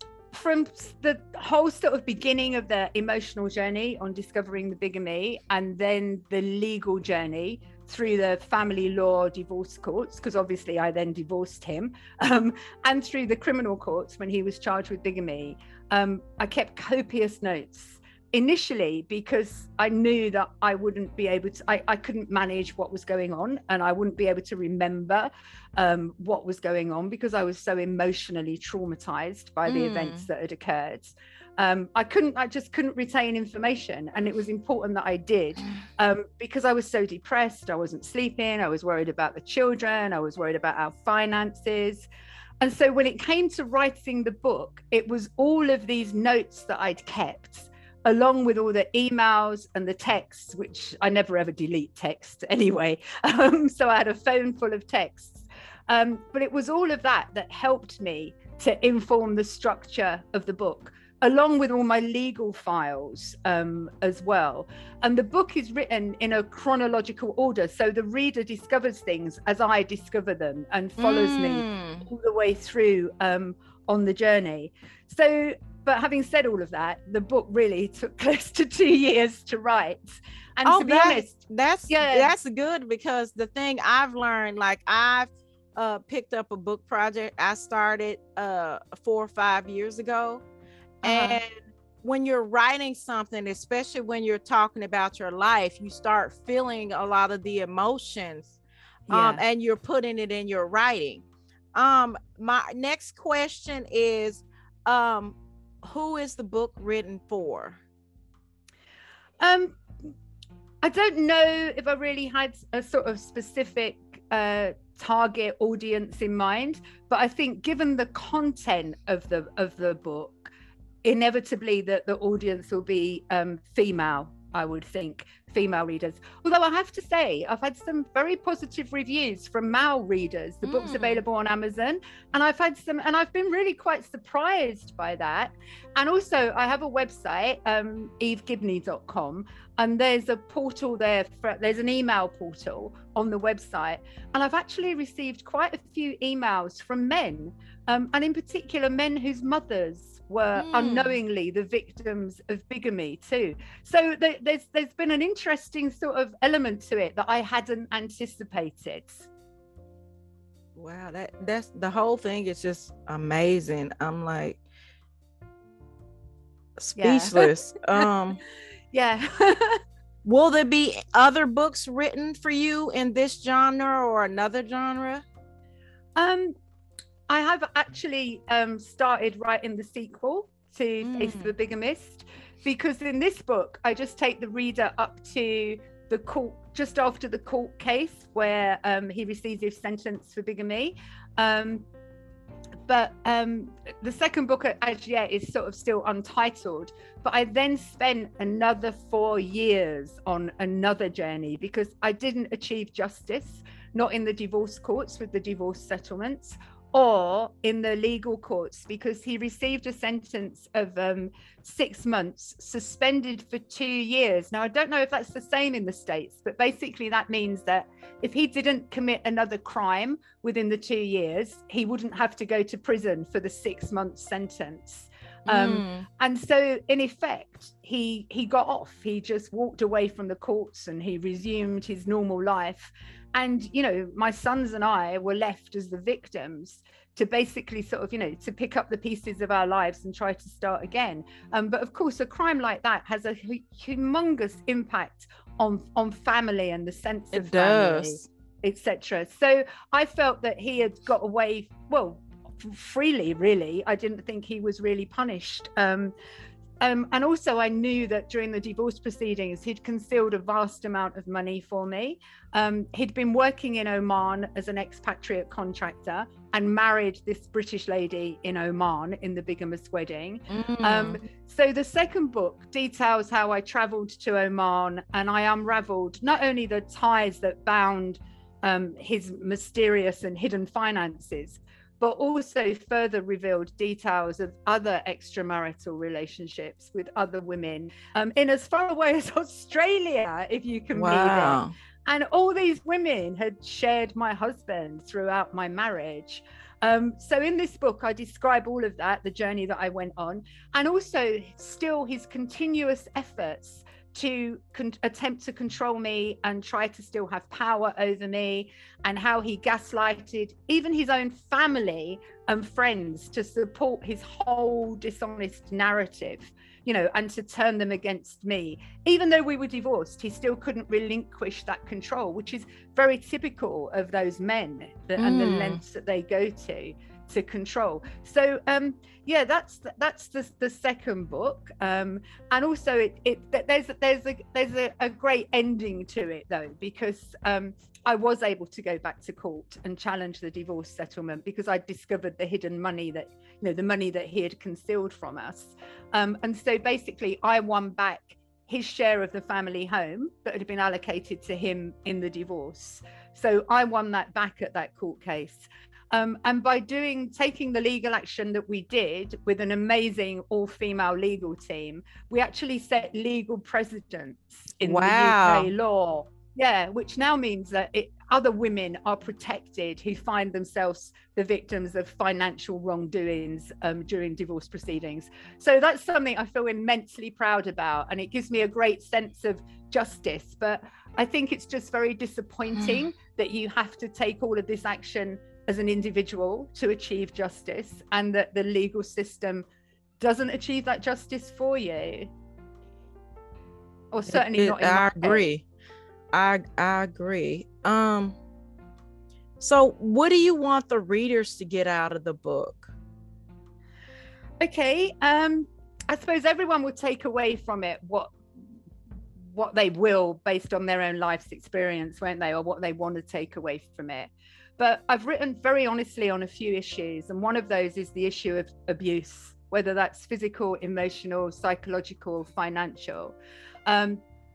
from the whole sort of beginning of the emotional journey on discovering the bigamy and then the legal journey through the family law divorce courts because obviously i then divorced him um, and through the criminal courts when he was charged with bigamy um, i kept copious notes initially because I knew that I wouldn't be able to, I, I couldn't manage what was going on and I wouldn't be able to remember um, what was going on because I was so emotionally traumatized by the mm. events that had occurred. Um, I couldn't, I just couldn't retain information. And it was important that I did um, because I was so depressed. I wasn't sleeping. I was worried about the children. I was worried about our finances. And so when it came to writing the book, it was all of these notes that I'd kept along with all the emails and the texts, which I never ever delete text anyway. Um, so I had a phone full of texts. Um, but it was all of that that helped me to inform the structure of the book, along with all my legal files um, as well. And the book is written in a chronological order. So the reader discovers things as I discover them and follows mm. me all the way through um, on the journey. So but having said all of that, the book really took close to two years to write. And oh, to be that, honest, that's yeah, that's good because the thing I've learned, like I've uh, picked up a book project I started uh, four or five years ago, uh-huh. and when you're writing something, especially when you're talking about your life, you start feeling a lot of the emotions, um, yeah. um, and you're putting it in your writing. Um, my next question is, um, who is the book written for? Um, I don't know if I really had a sort of specific uh, target audience in mind, but I think given the content of the of the book, inevitably that the audience will be um, female. I would think female readers. Although I have to say, I've had some very positive reviews from male readers. The mm. book's available on Amazon, and I've had some, and I've been really quite surprised by that. And also, I have a website, um, evegibney.com, and there's a portal there. For, there's an email portal on the website, and I've actually received quite a few emails from men, um, and in particular, men whose mothers were mm. unknowingly the victims of bigamy too. So th- there's there's been an interesting sort of element to it that I hadn't anticipated. Wow, that that's the whole thing is just amazing. I'm like speechless. Yeah. um yeah. Will there be other books written for you in this genre or another genre? Um I have actually um, started writing the sequel to mm. Face of a Bigamist because in this book, I just take the reader up to the court just after the court case where um, he receives his sentence for bigamy. Um, but um, the second book, as yet, is sort of still untitled. But I then spent another four years on another journey because I didn't achieve justice, not in the divorce courts with the divorce settlements or in the legal courts because he received a sentence of um, six months suspended for two years. Now, I don't know if that's the same in the States, but basically that means that if he didn't commit another crime within the two years, he wouldn't have to go to prison for the six month sentence. Um, mm. And so, in effect, he he got off. He just walked away from the courts and he resumed his normal life and you know my sons and i were left as the victims to basically sort of you know to pick up the pieces of our lives and try to start again. Um, but of course a crime like that has a humongous impact on on family and the sense it of family etc so i felt that he had got away well freely really. I didn't think he was really punished. Um, um, and also, I knew that during the divorce proceedings, he'd concealed a vast amount of money for me. Um, he'd been working in Oman as an expatriate contractor and married this British lady in Oman in the bigamous wedding. Mm. Um, so, the second book details how I traveled to Oman and I unraveled not only the ties that bound um, his mysterious and hidden finances, but also further revealed details of other extramarital relationships with other women um, in as far away as Australia, if you can wow. believe it. And all these women had shared my husband throughout my marriage. Um, so in this book, I describe all of that, the journey that I went on, and also still his continuous efforts to con- attempt to control me and try to still have power over me, and how he gaslighted even his own family and friends to support his whole dishonest narrative. you know, and to turn them against me. Even though we were divorced, he still couldn't relinquish that control, which is very typical of those men that, mm. and the mm. lengths that they go to to control. So um, yeah, that's that's the, the second book, um, and also it, it there's there's a there's a, a great ending to it though because um, I was able to go back to court and challenge the divorce settlement because I discovered the hidden money that you know the money that he had concealed from us, um, and so basically I won back his share of the family home that had been allocated to him in the divorce. So I won that back at that court case. Um, and by doing taking the legal action that we did with an amazing all-female legal team, we actually set legal precedents in wow. the UK law. Yeah, which now means that it, other women are protected who find themselves the victims of financial wrongdoings um, during divorce proceedings. So that's something I feel immensely proud about, and it gives me a great sense of justice. But I think it's just very disappointing that you have to take all of this action as an individual to achieve justice and that the legal system doesn't achieve that justice for you? Or certainly it, not i agree. i i agree. Um so what do you want the readers to get out of the book? Okay um i suppose everyone will take away from it what what they will based on their own life's experience won't they? Or what they want to take away from it but I've written very honestly on a few issues, and one of those is the issue of abuse, whether that's physical, emotional, psychological, financial. Um,